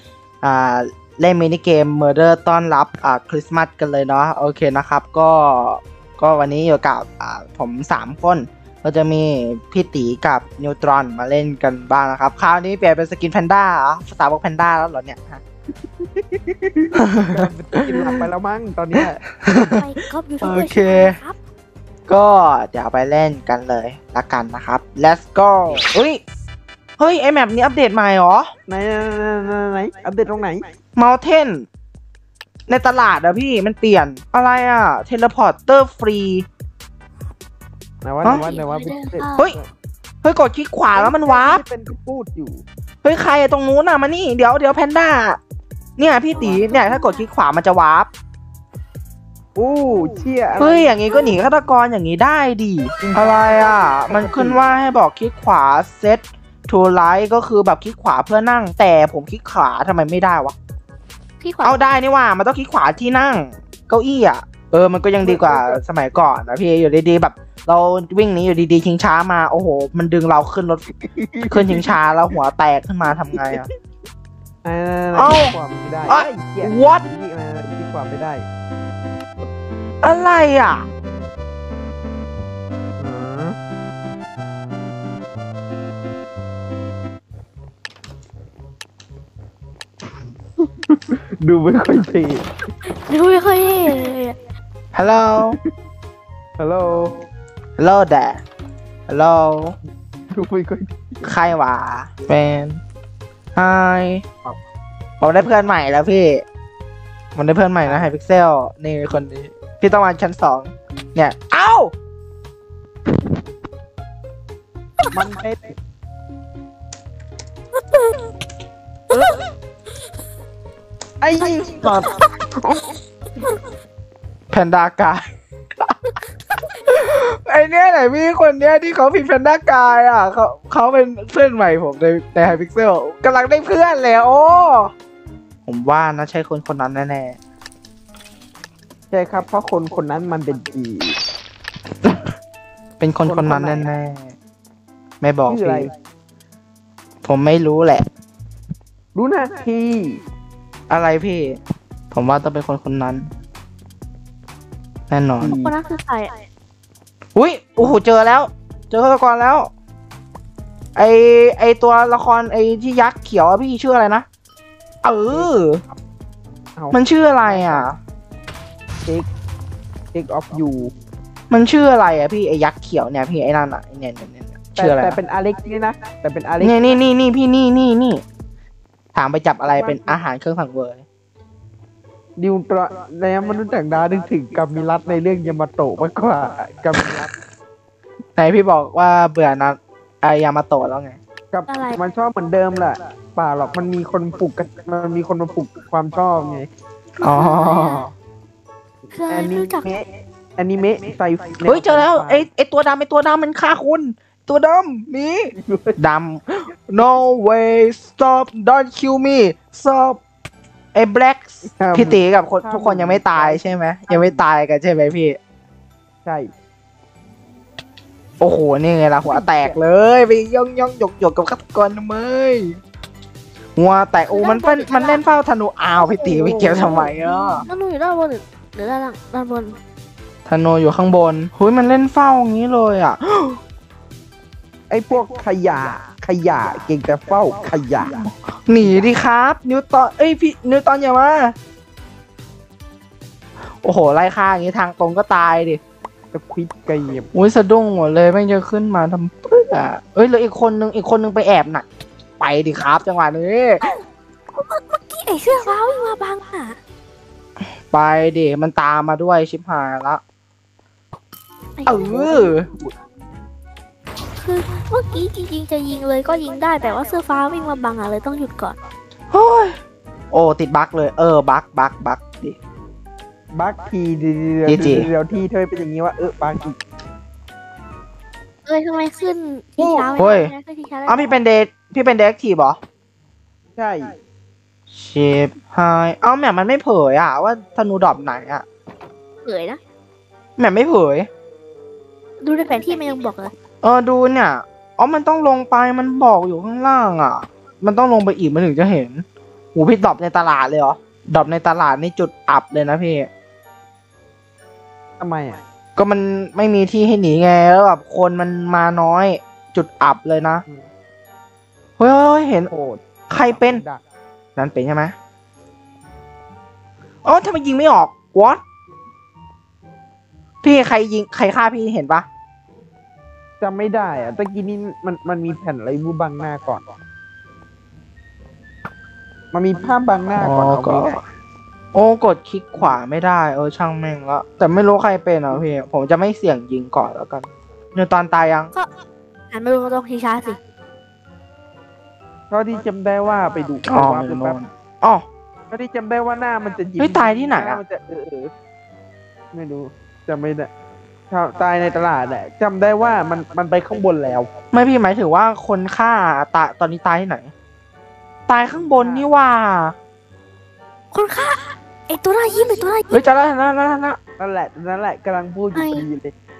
อ่าเล่นมินิเกม Murder ต้อนรับอ่าคริสต์มาสกันเลยเนาะโอเคนะครับก็ก็วันนี้อยู่กับอ่าผมสามคนก็จะมีพี่ตีกับนิวตรอนมาเล่นกันบ้างนะครับ คราวนี้เปลี่ยนเป็นสกินแพนด้าเหรอสตาร์บ็อกแพนด้าแล้วเหรอเนี่ยฮะกินหลับไปแล้วมั้งตอนเนี้ยไปก๊อปยูทูบโอเคครับ ก็เดี๋ยวไปเล่นกันเลยละกันนะครับ let's go เฮ้ย เฮ้ยไอแมปนี้อัปเดตใหม่เหรอ ไหนไหนไหนอัปเดตตรงไหน Mountain ในตลาดอะพี่มันเปลี่ยนอะไรอะเทเลพอร์เตอร์ฟรีไหนวะไหนว่าไหนว่าเป็นเฮ้ยเฮ้ยกดคลิกขวาแล้วมันวาร์ปเป็นที่พูดอยู่เฮ้ยใครตรงนู้นอะมานี่เดี๋ยวเดี๋ยวแพนด้าเนี่ยพี่ตีเนี่ยถ้ากดคลิกขวามันจะวาร์ป อู้เชี่ยอะไรเฮ้ยอย่างงี้ก็หนีฆาตกรอย่างงี้ได้ดิอะไรอะ มันขึ้นว่าให้บอกคลิกขวา set to right ก็คือแบบคลิกขวาเพื่อนั่ง แต่ผมคลิกขวาทำไมไม่ได้วะที่ขวาเอาได้นี่ว่ามันต้องคลิกขวาที่นั่ง เก้าอี้อะเออมันก็ยังดีกว่าสมัยก่อนนะพี่อยู่ดีๆแบบ เราวิ่งหนีอยู่ดีๆชิงช้ามาโอ้โห มันดึงเราขึ้นรถขึ้นชิงช้าแล้วหัวแตกขึ้นมาทำไงอะ ไหนไหนไหนเอ้าคิดความไม่ได้เอ้ยไอ้เหี้ย what นี่ไหนไหนคิดความไม่ได้อะไรอะอ๋อดูไม่ค่อยดี ดูไม่ค่อยเท่เลยอะ hello ฮัลโหล hello there hello ดูไม่ค่อยดี ใครวะเป็น ไฮครับ ผมได้เพื่อนใหม่แล้วพี่ ผมได้เพื่อนใหม่นะไฮพิกเซลนี่คนนี้พี่ต้องมาชั้นสองเนี่ย เอ้า มันเป็นไอ้สัตว์แพนด้ากาย ไอเนี้ยไหนพี่คนเนี้ยที่เขาพิมพ์แพนด้ากายอะเขาเขาเป็นเพื่อนใหม่ผมในในไฮพิกเซลกำลังได้เพื่อนเลยโอ้ผมว่านะใช่คนคนนั้นแน่ใช่ครับ เพราะคนคนนั้นมันเป็นจีๆเป็นคนคนนั้นแน่ๆไม่บอกชื่ออะไร พี่ผมไม่รู้แหละ รู้นะทีอะไรพี่ ผมว่าต้องเป็นคนคนนั้น แน่นอน คนนั้นคือใคร อะอุ้ยโอ้โหเจอแล้ว เจอฆาตกรแล้ว ไอไอตัวละครไอที่ยักษ์เขียวอะพี่ชื่ออะไรนะเออเอามันชื่ออะไรอะเทคเทคออฟยูมันชื่ออะไรอะพี่ไอยักษ์เขียวเนี่ยพี่ไอ้นั่นอะไอ้เนี่ยเนี่ยเนี่ยเนี่ยแต่ชื่ออะไรแต่อะเป็นอเล็กนี่นะแต่เป็นอเล็กเนี่ยนี่นี่นี่พี่นี่นี่นี่ถามไปจับอะไรเป็นอาหารเครื่องสังเวย ดิวตระในมนุษย์ต่างดาวนึกถึงกามิรัตในเรื่องยามาโตะมากกว่ากามิรัตไหนพี่บอกว่าเบื่อนะไอยามาโตะแล้วไง กับมันชอบเหมือนเดิมแหละป่าหรอกมันมีคนปลุกกันมันมีคนมาปลุกความชอบไงอ๋อคืออะไรแอไม่นิรู้จัก เมะแอนิเมะไซเฮ้ยเจอแล้วไอไอตัวดำไอตัวดำมันฆ่าคุณตัวดำนี่ดำ no way stop don't kill me stop ไอ้ black พี่ตีกับคนทุกคนยังไม่ตายใช่ไหมยังไม่ตายกันใช่ไหมพี่ ใช่โอ้โหนี่ไงล่ะหัวแตกเลยไปย่องย่องหยกหยกกับฆาตกรทำไมหัวแตกโอ้มันเป็นมันเล่นเฝ้าธนูอ้าวพี่ตีไปเกี่ยวทำไมอะนั่นหนูอยู่ด้านบนหรือหรือด้านล่างด้านบนธนูอยู่ข้างบนหุยมันเล่นเฝ้าอย่างนี้เลยอะ ไอ้พวกขยะขยะเก่งแต่เฝ้าขยะ หนีดิครับ นิวตอนเอ้ยพี่นิวตอนอย่ามาโอ้โหไล่ฆ่าอย่างนี้ทางตรงก็ตายดิจะควิดเกมอุ้ยสะดุ้งหมดเลยไม่งจะขึ้นมาทำเพื่อเอ้ยเหลืออีกคนนึงอีกคนนึงไปแอบน่ะไปดิครับ จังหวะนี้ที่ไอเสื้อฟ้าวิ่งมาบังอะไปดิมันตามมาด้วยชิบหายละไอ้เออคือ เมื่อกี้จริงๆจะยิงเลยก็ยิงได้แต่ว่าเสื้อฟ้าวิ่งมาบังอะเลยต้องหยุดก่อน โอ้ยโอ้ติดบั๊กเลย เออบั๊กบั๊กบั๊กดิ บักทีเดียวจีจีเดียวที่เธอเป็นอย่างนี้ว่าเออบักอีกเอ้ยทำไมขึ้นที่เช้าไม่เฮ้ยได้ขึ้นที่เช้าได้อ้าวพี่เป็นเดทพี่เป็นเดททีบเหรอใช่ ชิปไฮเอ้าแหม่มันไม่เผยอะว่าธนูดรอปไหนอะเผยนะ แหม่ไม่เผย ดูในแผนที่มันยังบอกเลย เออดูเนี่ย อ๋อ มันต้องลงไป มันบอกอยู่ข้างล่างอะ มันต้องลงไปอีกมันถึงจะเห็นหูพี่ดรอปในตลาดเลยเหรอดรอปในตลาดนี่จุดอับเลยนะพี่ ทำไมอะ ก็มันไม่มีที่ให้หนีไง แล้วแบบคนมันมาน้อย จุดอับเลยนะอืมเฮ้ยเฮ้ยเห็น โอ้ใครเป็น ดักนั่นเป็นใช่ไหมอ๋อทำไมยิงไม่ออก what พี่ใครยิง ใครฆ่าพี่เห็นปะ จำไม่ได้อะตะกี้นี้มันมันมีแผ่นอะไรบูบังหน้าก่อน มันมีภาพบังหน้าก่อนเอาก็ง่ายโอ้กดคลิกขวาไม่ได้เออช่างแม่งละแต่ไม่รู้ใครเป็นอะพี่ผมจะไม่เสี่ยงยิงก่อนแล้วกันเนวตอนตายยังหันมาดูตรงทีช้าสิๆเท่าที่จำได้ว่าไปดูอ๋อว่าไม่เป็นรู้แบบอ๋อเท่าที่จำได้ว่าหน้ามันจะยิ้มเฮ้ยตายที่ไหนอะามัจะเออเออไม่รู้จำไม่ได้ ถ้าตายในตลาดแหละจำได้ว่ามันมันไปข้างบนแล้ว ไม่พี่หมายถึงว่าคนฆ่าตายตอนนี้ตายที่ไหน ตายข้างบนนี่ว่าคนฆ่าไอตัวหน้ายิ้มไอตัวหน้ายิ้มเฮ้ยจะแล้วนะนะนะนะนั่นแหละนั่นแหละกำลังพูดอยู่ไอ้พอดีเลย